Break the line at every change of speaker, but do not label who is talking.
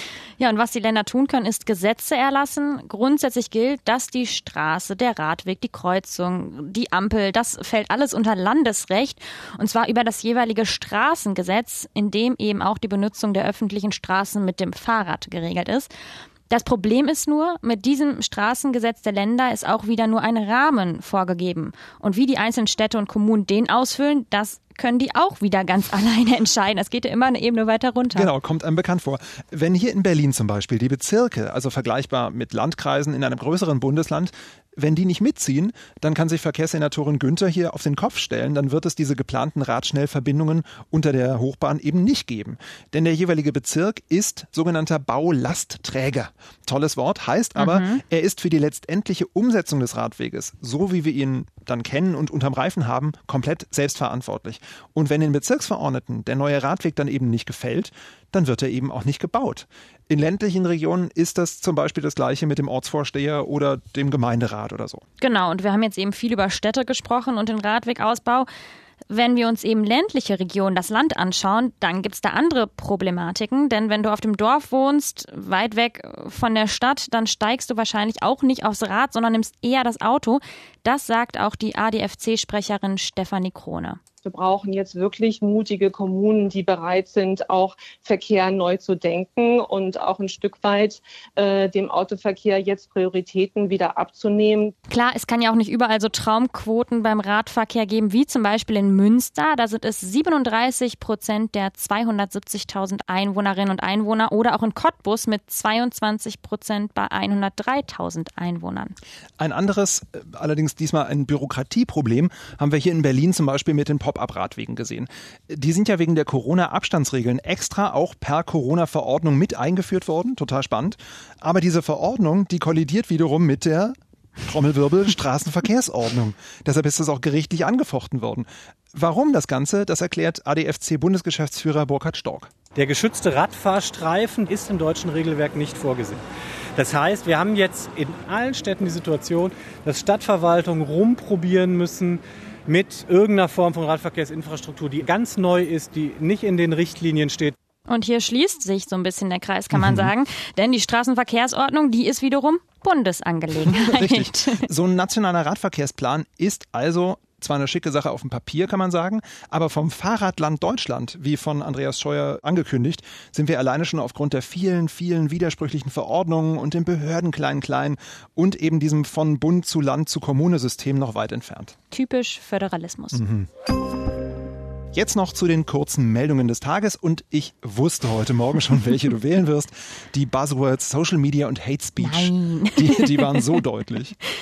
Ja, und was die Länder tun können, ist Gesetze erlassen. Grundsätzlich gilt, dass die Straße, der Radweg, die Kreuzung, die Ampel, das fällt alles unter Landesrecht. Und zwar über das jeweilige Straßengesetz, in dem eben auch die Benutzung der öffentlichen Straßen mit dem Fahrrad geregelt ist. Das Problem ist nur, mit diesem Straßengesetz der Länder ist auch wieder nur ein Rahmen vorgegeben. Und wie die einzelnen Städte und Kommunen den ausfüllen, das können die auch wieder ganz alleine entscheiden. Es geht ja immer eine Ebene weiter runter.
Genau, kommt einem bekannt vor. Wenn hier in Berlin zum Beispiel die Bezirke, also vergleichbar mit Landkreisen in einem größeren Bundesland, wenn die nicht mitziehen, dann kann sich Verkehrssenatorin Günther hier auf den Kopf stellen. Dann wird es diese geplanten Radschnellverbindungen unter der Hochbahn eben nicht geben. Denn der jeweilige Bezirk ist sogenannter Baulastträger. Tolles Wort, heißt aber, mhm. er ist für die letztendliche Umsetzung des Radweges, so wie wir ihn dann kennen und unterm Reifen haben, komplett selbstverantwortlich. Und wenn den Bezirksverordneten der neue Radweg dann eben nicht gefällt, dann wird er eben auch nicht gebaut. In ländlichen Regionen ist das zum Beispiel das gleiche mit dem Ortsvorsteher oder dem Gemeinderat oder so.
Genau, und wir haben jetzt eben viel über Städte gesprochen und den Radwegausbau. Wenn wir uns eben ländliche Regionen, das Land anschauen, dann gibt es da andere Problematiken. Denn wenn du auf dem Dorf wohnst, weit weg von der Stadt, dann steigst du wahrscheinlich auch nicht aufs Rad, sondern nimmst eher das Auto. Das sagt auch die ADFC-Sprecherin Stefanie Krone.
Wir brauchen jetzt wirklich mutige Kommunen, die bereit sind, auch Verkehr neu zu denken und auch ein Stück weit äh, dem Autoverkehr jetzt Prioritäten wieder abzunehmen.
Klar, es kann ja auch nicht überall so Traumquoten beim Radverkehr geben, wie zum Beispiel in Münster. Da sind es 37 Prozent der 270.000 Einwohnerinnen und Einwohner oder auch in Cottbus mit 22 Prozent bei 103.000 Einwohnern.
Ein anderes, äh, allerdings diesmal ein Bürokratieproblem, haben wir hier in Berlin zum Beispiel mit den Pop-up-Radwegen gesehen. Die sind ja wegen der Corona-Abstandsregeln extra auch per Corona-Verordnung mit eingeführt worden. Total spannend. Aber diese Verordnung, die kollidiert wiederum mit der Trommelwirbel Straßenverkehrsordnung. Deshalb ist das auch gerichtlich angefochten worden. Warum das Ganze, das erklärt ADFC-Bundesgeschäftsführer Burkhard Stork.
Der geschützte Radfahrstreifen ist im deutschen Regelwerk nicht vorgesehen. Das heißt, wir haben jetzt in allen Städten die Situation, dass Stadtverwaltungen rumprobieren müssen, mit irgendeiner Form von Radverkehrsinfrastruktur, die ganz neu ist, die nicht in den Richtlinien steht.
Und hier schließt sich so ein bisschen der Kreis, kann man mhm. sagen. Denn die Straßenverkehrsordnung, die ist wiederum Bundesangelegenheit.
Richtig. So ein nationaler Radverkehrsplan ist also zwar eine schicke Sache auf dem Papier, kann man sagen, aber vom Fahrradland Deutschland, wie von Andreas Scheuer angekündigt, sind wir alleine schon aufgrund der vielen, vielen widersprüchlichen Verordnungen und den Behörden klein-klein und eben diesem von Bund zu Land zu Kommune-System noch weit entfernt.
Typisch Föderalismus. Mhm.
Jetzt noch zu den kurzen Meldungen des Tages und ich wusste heute Morgen schon, welche du wählen wirst. Die Buzzwords Social Media und Hate Speech. Die, die waren so deutlich.